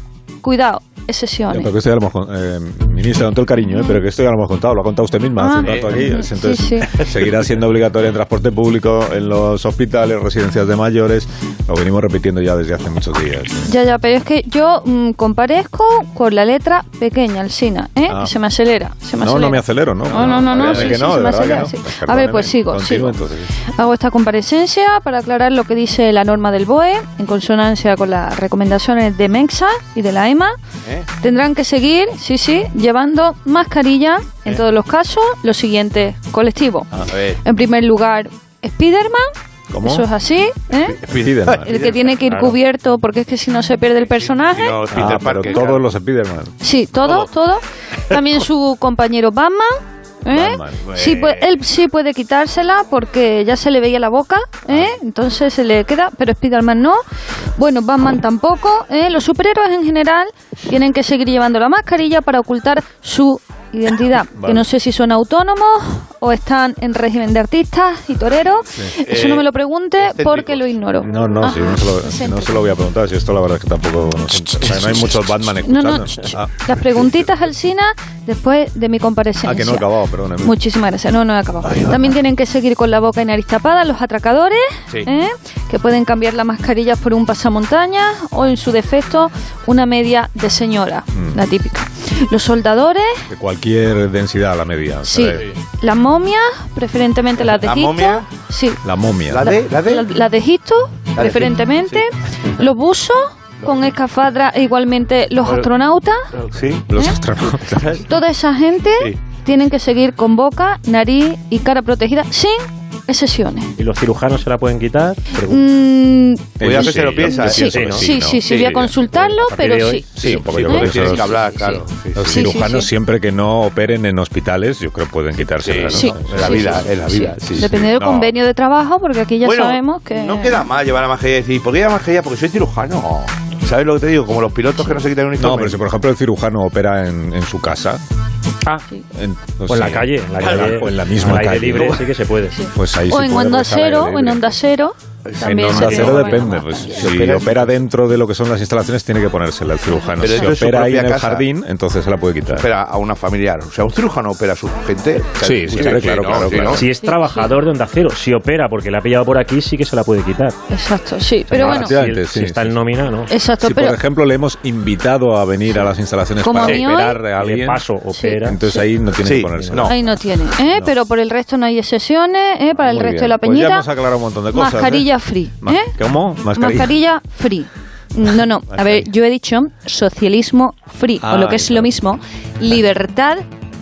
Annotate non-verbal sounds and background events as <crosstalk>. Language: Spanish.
cuidado, excepciones. Pero que esto ya lo hemos con- eh, ministra, con todo el cariño, ¿eh? pero que esto ya lo hemos contado, lo ha contado usted misma Ah. hace un rato aquí. Eh, Entonces, sí, sí. <laughs> seguirá siendo obligatorio en transporte público, en los hospitales, residencias de mayores. Lo venimos repitiendo ya desde hace muchos días. ¿eh? Ya, ya, pero es que yo mm, comparezco con la letra pequeña, Alcina, ¿eh? Ah. Se me acelera, se me No, acelera. no me acelero, ¿no? No, no, no, no, de verdad sí, que sí, se de me verdad que acelera, no. sí. Pues A ver, pues perdóneme. sigo, Continúe, sigo. entonces. Hago esta comparecencia para aclarar lo que dice la norma del BOE, en consonancia con las recomendaciones de MEXA y de la EMA. ¿Eh? Tendrán que seguir, sí, sí, llevando mascarilla, en ¿Eh? todos los casos, los siguientes colectivos. A ver. En primer lugar, Spiderman. ¿Cómo? Eso es así, ¿eh? Spiderman. El que tiene que ir Claro. cubierto, porque es que si no se pierde el personaje. No, Peter Ah, pero Parker, todos claro. los Spiderman. Sí, todo, <laughs> todo. También su compañero Batman. ¿eh? Batman, sí, pues, él sí puede quitársela porque ya se le veía la boca, ¿eh? Ah. entonces se le queda, pero Spiderman no. Bueno, Batman tampoco. ¿eh? Los superhéroes en general tienen que seguir llevando la mascarilla para ocultar su identidad. <laughs> Vale. Que no sé si son autónomos o están en régimen de artistas y toreros. Eso no me lo pregunte porque lo ignoro. Eh, Ah, No, no, Ajá, sí, no se, lo, no excéntricos. se lo voy a preguntar. Si esto la verdad es que tampoco. no sé. O sea, no hay muchos Batman No, no, escuchando. ch- Ah, ch- las preguntitas al Sina después de mi comparecencia. ah, que no he acabado, perdóname. Muchísimas gracias. No, no he acabado. También tienen que seguir con la boca y nariz tapada los atracadores, ¿eh? que pueden cambiar las mascarillas por un pasamontañas o, en su defecto, una media de señora, la típica. Los soldadores, De cualquier densidad a la media. o sí. sea, Las momias, preferentemente las de ¿La Egipto. momia? Sí. La momia. ¿La de? ¿La La- de? Las de Egipto, de preferentemente. Los buzos, con escafadra, e igualmente los astronautas. Sí. Los astronautas. Toda esa gente Sí. tienen que seguir con boca, nariz y cara protegida sin excesiones. ¿Y los cirujanos se la pueden quitar? Pregunta. Mm, Cuidado que se lo piensa, sí, pienso sí, que sí, ¿no? sí, voy a consultarlo, a partir de pero hoy, sí. Sí, un poco Sí, yo porque creo que tienes los, que hablar, sí, claro. sí. Sí, los sí. sí, cirujanos sí. siempre que no operen en hospitales, yo creo que pueden quitarse. ¿no? Sí. En la vida, en la vida. sí, sí. Depende del No. convenio de trabajo, porque aquí ya Bueno, sabemos que... No queda mal llevar la mascarilla y decir, ¿por qué la mascarilla? Porque soy cirujano. ¿Sabes lo que te digo? Como los pilotos que no se quitan el uniforme. No, pero si por ejemplo el cirujano opera en, en su casa, Ah, en, o o en la sea, calle. En la claro, calle o en la misma al aire calle, libre ¿no? sí que se puede. pues ahí o sí en puede, onda pues, al aire cero, o en libre. onda cero, También en cero depende. Pues, si opera, dentro de lo que son las instalaciones, tiene que ponérsela el cirujano. Pero si esto es su opera ahí en propia el casa. jardín, entonces se la puede quitar. Opera a una familiar. O sea, un cirujano opera a su gente. Sí, sí, claro, claro, ¿no? claro, Sí, claro. ¿no? Si es Sí, trabajador de Onda Cero, si opera porque la ha pillado por aquí, sí que se la puede quitar. Exacto, sí. Pero bueno, Si, el- Antes, si sí, está sí, en sí. nómina, no. exacto, Si, por pero ejemplo, le hemos invitado a venir a las instalaciones Como para a mí operar a Le alguien, paso, opera. entonces ahí no tiene Sí, que ponerse. no. ahí no tiene. ¿eh? Pero por el resto no hay excepciones, ¿eh? para el Muy resto bien. de la Pues ya peñita. hemos aclarado un montón de cosas. ¿eh? mascarilla free. Ma- ¿eh? ¿Cómo? Mascarilla. Mascarilla free. Mm, No, no. A ver, yo he dicho socialismo free, Ah, o lo que es claro. lo mismo, libertad